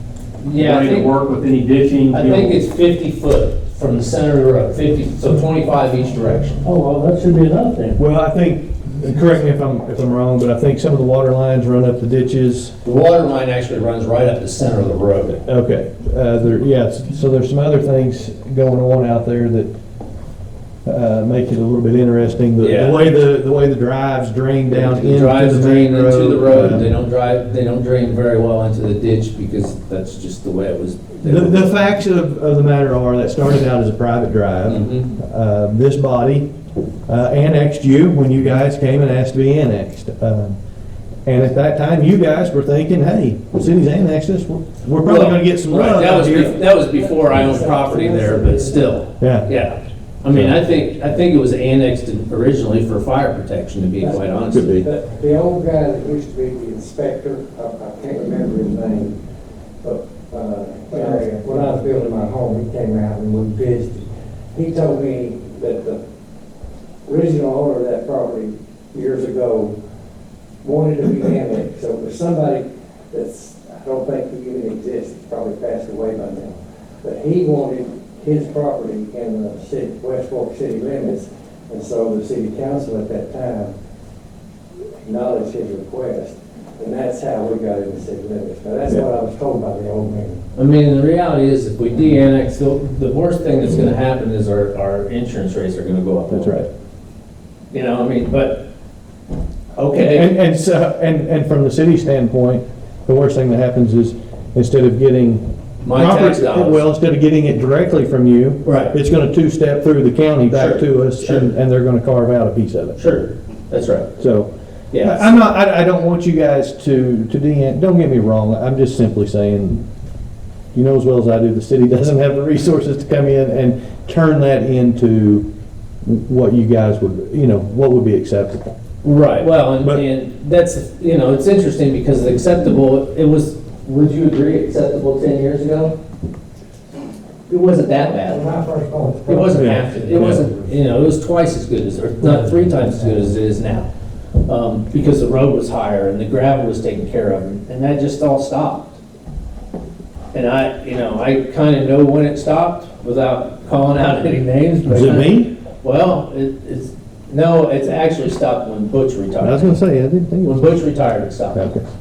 Yeah, I way to think, work with any ditching. I think it's fifty foot from the center of the road, fifty, so twenty-five each direction. Oh, well, that should be enough then. Well, I think, correct me if I'm, if I'm wrong, but I think some of the water lines run up the ditches. The water line actually runs right up the center of the road. Okay, uh, there, yes, so there's some other things going on out there that, uh, make it a little bit interesting. The- The Yeah. way the, the way the drives drain down into the main road. Drives drain into the uh, road, they don't drive, they don't drain very well into the ditch because that's just the way it was. The, the facts of, of the matter are, that started out as a private drive. Mhm. Uh, This body uh, annexed you when you guys came and asked to be annexed. Um, And at that time, you guys were thinking, hey, the city's annexed us, we're we're probably gonna get some Right, love that out was bef- here. That was before I owned property there, but still. Yeah. Yeah. I mean, I think, I think it was annexed originally for fire protection, to be quite honest. Could be. The, the old guy that used to be the inspector, I, I can't remember his name, but, uh, when I, when I was building my home, he came out and we visited. He told me that the original owner of that property years ago wanted to be annexed, so there's somebody that's, I don't think he even exists, he's probably passed away by now. But he wanted his property in the city, West Fork city limits, and so the city council at that time acknowledged his request, and that's how we got into city limits. Now, that's what I was told by the old man. I mean, the reality is, if we de-annex, the the worst thing that's gonna happen is our, our insurance rates are gonna go up. That's right. You know, I mean, but, And, okay, and so, and, and from the city standpoint, the worst thing that happens is, instead of getting. My tax property- dollars. Well, instead of getting it directly from you. Right. It's gonna two-step through the county back Sure, to us, sure. and, and they're gonna carve out a piece of it. sure, that's right, So, yeah. I- I'm not, I, I don't want you guys to, to de, don't get me wrong, I'm just simply saying, you know as well as I do, the city doesn't have the resources to come in and turn that into what you guys would, you know, what would be acceptable. Right, well, and, But- and that's, you know, it's interesting because the acceptable, it was, would you agree, acceptable ten years ago? It wasn't that bad. When I first bought this It wasn't Yeah. half, it wasn't, you know, it was twice as good as, or not three times as good as it is now. Um, because the road was higher and the gravel was taken care of and that just all stopped. And I, you know, I kinda know when it stopped without calling out any names, but. Is it me? Well, it, it's, no, it's actually stopped when Butch I retired. was gonna say, I didn't think it was. When Butch retired, it stopped. Okay,